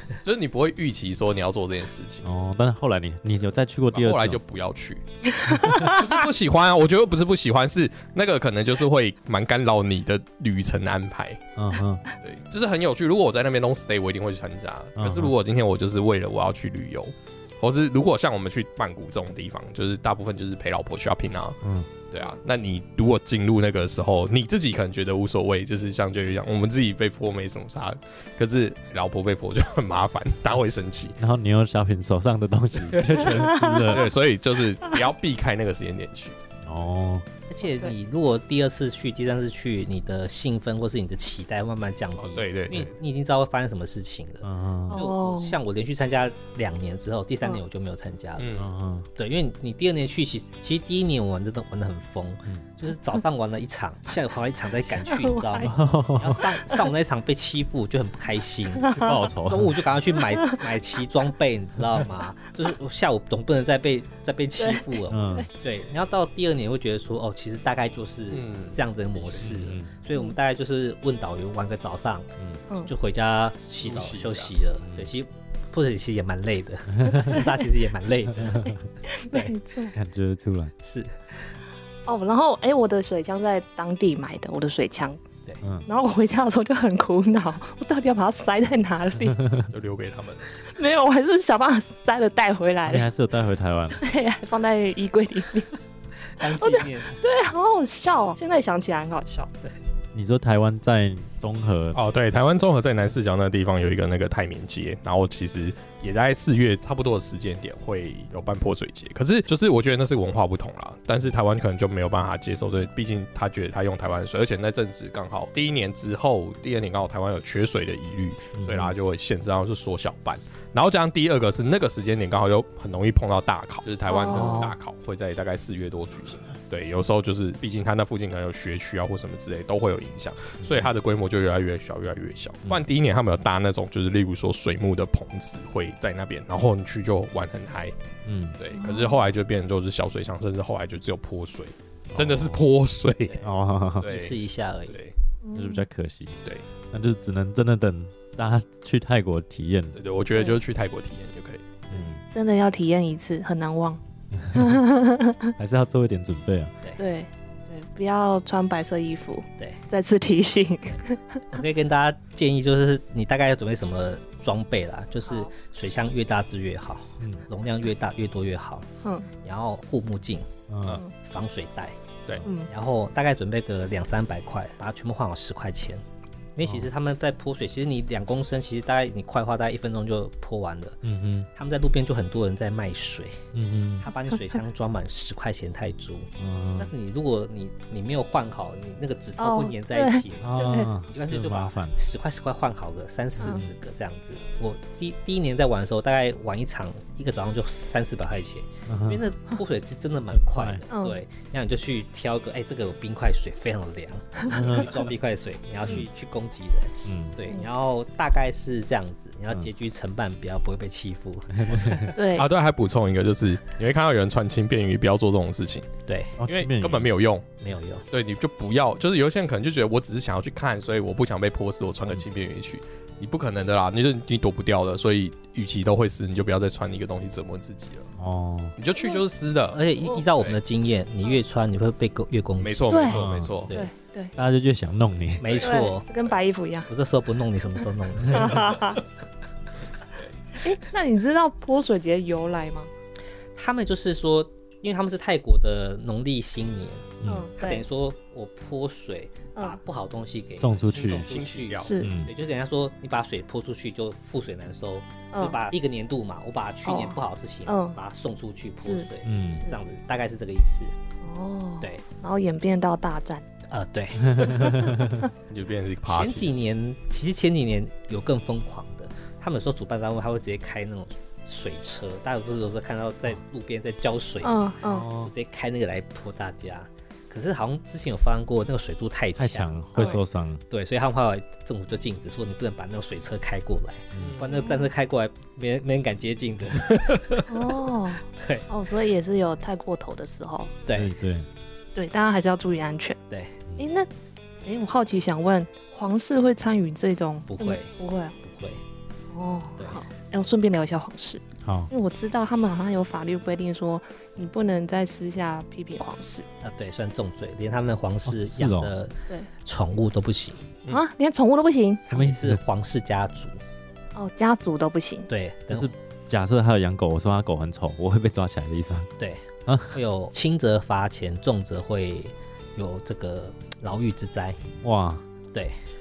就是你不会预期说你要做这件事情。哦，但是后来你你有再去过第二次吗？啊后来就不要去， 不是不喜欢啊，我觉得不是不喜欢，是那个可能就是会蛮干扰你的旅程安排。嗯哼，对，就是很有趣。如果我在那边 long stay，我一定会去参加。嗯可是如果今天我就是为了我要去旅游，或是如果像我们去曼谷这种地方，就是大部分就是陪老婆 shopping 啊，嗯对啊。那你如果进入那个时候，你自己可能觉得无所谓，就是像就一样，我们自己被泼没什么差，可是老婆被泼就很麻烦，她会生气。然后你用小品手上的东西就全湿 了。对，所以就是不要避开那个时间点去。哦，而且你如果第二次去、第三次去，你的兴奋或是你的期待慢慢降低，哦对对因为对你已经知道会发生什么事情了。嗯哼，就哦像我连续参加两年之后，第三嗯年我就没有参加了。嗯，嗯哼，对，因为你第二年去，其实其实第一年我玩真的玩的很疯，嗯就是早上玩了 一场，下午玩了一场再赶去，你知道吓吗？然后上上午那一场被欺负，我就很不开心。哦去报仇。中午就赶快去买 买齐装备，你知道吗？就是我下午总不能再被再被欺负了。嗯对，然后到第二年会觉得说，哦，其实大概就是嗯这样子的模式了嗯所以我们大概就是问导游玩个早上，嗯就回家洗澡休息一下休息嗯了。对，其实或者其实也蛮累 的，自杀其实也蛮累 的。没错。感觉得出来。是，哦，然后哎，我的水枪在当地买的，我的水枪。对嗯然后我回家的时候就很苦恼，我到底要把它塞在哪里？ 就留给他们。没有，我还是想办法塞了带回来你了，还是有带回台湾，对，还放在衣柜里 面。 当纪念。对，好好笑哦！现在想起来很好笑。你说台湾在综合哦，对，台湾综合在南四角那个地方有一个那个泰民街，然后其实也在四月差不多的时间点会有办泼水节，可是就是我觉得那是文化不同啦，但是台湾可能就没有办法接受，这毕竟他觉得他用台湾的水，而且那阵子刚好第一年之后，第二年刚好台湾有缺水的疑虑，所以大家就会限制，然后是缩小办，然后加上第二个是那个时间点刚好又很容易碰到大考，就是台湾的大考会在大概四月多举行，对，有时候就是毕竟它那附近可能有学区啊或什么之类都会有影响。所以它的规模就越来越小，越来越小。不然第一年他们有搭那种，就是例如说水幕的棚子会在那边，然后你去就玩很嗨，嗯对。可是后来就变成就是小水枪，甚至后来就只有泼水，真的是泼水，哦，对试一下而已。对就是比较可惜。对那就只能真的等大家去泰国体验。对对，我觉得就是去泰国体验就可以。嗯，真的要体验一次，很难忘。还是要做一点准备啊。对，对，不要穿白色衣服。对，再次提醒。我可以跟大家建议，就是你大概要准备什么装备啦，就是好水枪越大只越好，嗯容量越大越多越好。 嗯然后护目镜、嗯防水袋，嗯，然后大概准备个两三百块，把它全部换好十块钱。因为其哦实他们在泼水，其实你两公升，其实大概你快的话，大概一分钟就泼完了。嗯哼他们在路边就很多人在卖水，嗯他把你水枪装满十块钱泰铢，嗯哼但是你如果你你没有换好，你那个纸钞哦会粘在一起，嗯啊你就干脆就这把麻烦。十块十块换好个三嗯四十个这样子。我第第一年在玩的时候，大概玩一场一个早上就三四百块钱，嗯因为哼那泼水是真的蛮快的，嗯对。然后你就去挑个，哎，这个有冰块水非常凉，去装冰块水，你要去去攻击人，嗯，对。然后大概是这样子，然后结局承办比较不会被欺负，嗯对啊，，对，还补充一个，就是你会看到有人穿轻便衣，不要做这种事情，对，哦因为前面有根本没有用。没有用。对，你就不要，就是有些人可能就觉得我只是想要去看，所以我不想被泼湿，我嗯穿个轻便雨衣去，你不可能的啦，你就是你躲不掉的，所以与其都会湿，你就不要再穿一个东西折磨自己了，哦，你就去就是湿而的，哦嗯且依依照我们的经验，你越穿你会被攻越攻击，没错对没错没错，对对对大家就越想弄你。没错，对，跟白衣服一样。我这时候不弄你，什么时候弄你？哎、那你知道泼水节的由来吗？ 他们就是说，因为他们是泰国的农历新年，嗯，他等于对，说我泼水把嗯，不好东西给送出去送清出洗去掉。是，嗯对，就是人家说你把水泼出去就覆水难收，就嗯，把一个年度嘛，我把去年哦不好的事情嗯把它送出去泼是水，嗯，这样子大概是这个意思。哦， 嗯对，然后演变到大战，呃， 对，就变成一个啊前 party。几年其实前几年有更疯狂的，他们有时候主办单位他会直接开那种水车，大家不是有时候看到在路边在浇水，嗯嗯，哦，直接开那个来泼大家。可是好像之前有发生过那个水柱太太强，强会受伤。对，所以他们后来政府就禁止说你不能把那个水车开过来，嗯不然那个战车开过来没人没人敢接近的。哦，对哦，所以也是有太过头的时候，对对，对，对，大家还是要注意安全。对哎、那，哎、我好奇想问，皇室会参与这种？不会不会啊。不会，哦，对好，哎、我顺便聊一下皇室，好，因为我知道他们好像有法律规定说，你不能在私下批评皇室啊，对，算重罪，连他们的皇室哦是养哦的对宠物都不行，嗯啊，连宠物都不行什么意思？是皇室家族。哦，家族都不行。对，就但是是假设他有养狗，我说他狗很丑，我会被抓起来的意思吗？对啊会有轻则罚钱，重则会有这个牢狱之灾。哇，对，